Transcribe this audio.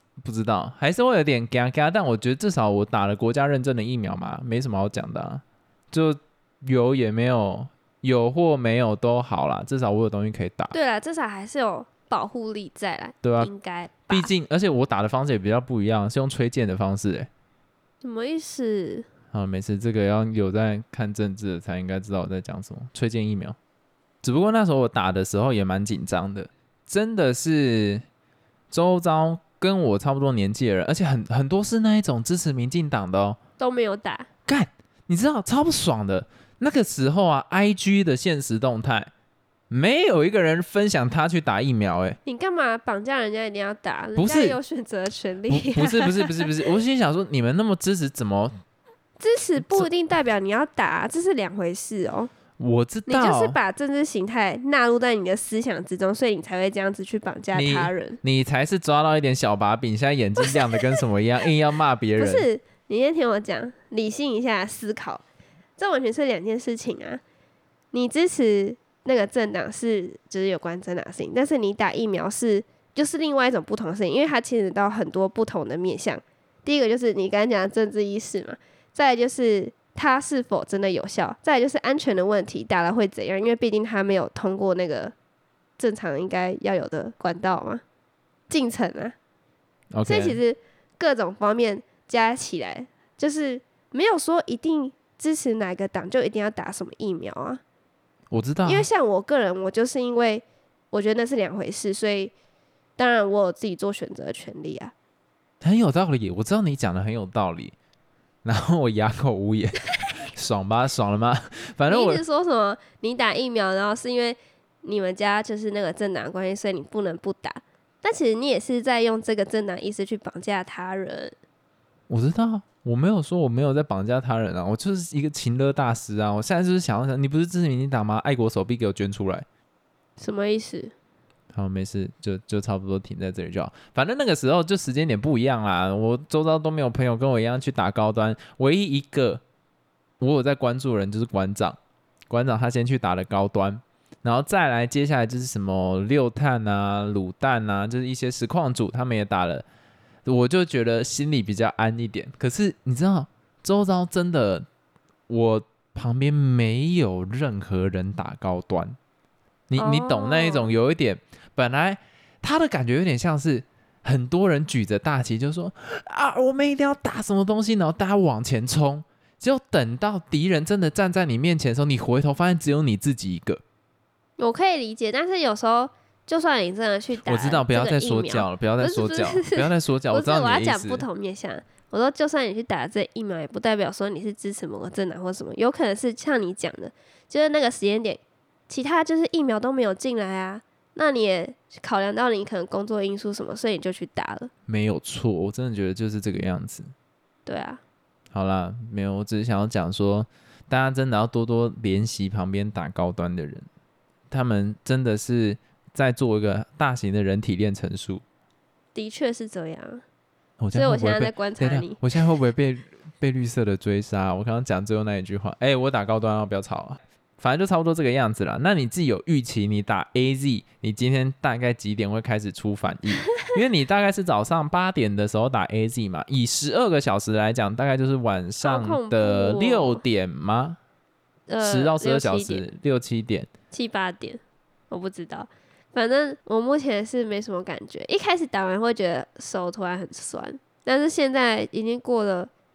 不知道，还是会有点嘎嘎。但我觉得至少我打了国家认证的疫苗嘛，没什么好讲的、啊，就有也没有，有或没有都好啦，至少我有东西可以打，对啦，至少还是有保护力在啦，对啊，应该吧。毕竟，而且我打的方式也比较不一样，是用推荐的方式、欸，什么意思？啊，没事，这个要有在看政治的才应该知道我在讲什么。推荐疫苗，只不过那时候我打的时候也蛮紧张的，真的是周遭跟我差不多年纪的人，而且很很多是那一种支持民进党的哦，都没有打，干，你知道超不爽的。那个时候啊，IG 的现实动态没有一个人分享他去打疫苗、欸，你干嘛绑架人家一定要打？人不家是有选择权利、啊不不是不是不是不是，我心想说你们那么支持，怎么支持不一定代表你要打，这是两回事哦。我知你道？就是把政治形态纳入在你的思想之中，所以你才会这样子去绑架你他人。你才是抓到一点小把柄，现在眼睛亮的跟什么一样，硬要骂别不人。是，你先听我讲，理性一下思考，这完全是两件事情啊。你支持那个政党是就是有关政党的事情，但是你打疫苗是就是另外一种不同的事情，因为它牵扯到很多不同的面向。第一个就是你刚刚讲的政治意识嘛，再来就是它是否真的有效，再来就是安全的问题，打了会怎样？因为毕竟它没有通过那个正常应该要有的管道嘛，进程啊。所以其 OK，实各种方面加起来，就是没有说一定支持哪个党就一定要打什么疫苗啊。我知道啊，因为像我个人，我就是因为我觉得那是两回事，所以当然我有自己做选择的权利啊。很有道理，我知道你讲的很有道理，然后我哑口无 言，爽吧，爽了吗？反正你我一直说什么你打疫苗，然后是因为你们家就是那个政党的关系，所以你不能不打。但其实你也是在用这个政党意识去绑架他人，我知道啊，我没有说我没有在绑架他人啊，我就是一个情勒大师啊。我现在就是想要想，你不是支持民进党吗？爱国手臂给我捐出来。什么意思？好，没事，就就差不多停在这里就好。反正那个时候就时间点不一样啦，我周遭都没有朋友跟我一样去打高端，唯一一个我有在关注的人就是馆长，馆长他先去打了高端，然后再来接下来就是什么六碳啊、卤蛋啊，就是一些实况组他们也打了，我就觉得心里比较安一点。可是你知道，周遭真的我旁边没有任何人打高端，你你懂那一种有一点。本来他的感觉有点像是很多人举着大旗，就说啊，我们一定要打什么东西，然后大家往前冲。只有等到敌人真的站在你面前的时候，你回头发现只有你自己一个。我可以理解，但是有时候就算你真的去打，我知道，不要再说教了，不要再不是说不教了，是不要再说教。不啊我是知道要你的意讲不思。同面向。我说，就算你去打这疫苗，也不代表说你是支持某个政党或什么，有可能是像你讲的，就是那个时间点，其他就是疫苗都没有进来啊。那你也考量到你可能工作因素什么，所以你就去打了，没有错，我真的觉得就是这个样子。对啊。好啦，没有，我只是想要讲说，大家真的要多多联系旁边打高端的人，他们真的是在做一个大型的人体炼成术。的确是这样，啊我这所以样我会不现会在被在观察等一下你，。我现在会不会被被绿色的追杀？我刚刚讲最后那一句话，哎、我打高端啊，不要吵啊，反正就差不多这个样子啦。那你自己有预期，你打 A Z，你今天大概几点会开始出反应？因为你大概是早上八点的时候打 A Z 嘛，以十二个小时来讲，大概就是晚好恐上怖的哦六点吗？呃十到十二六小七点时，六七点。七八点，我不知道。反正我目前是没什么感觉，一开始打完会觉得手突然很酸，但是现在已经过了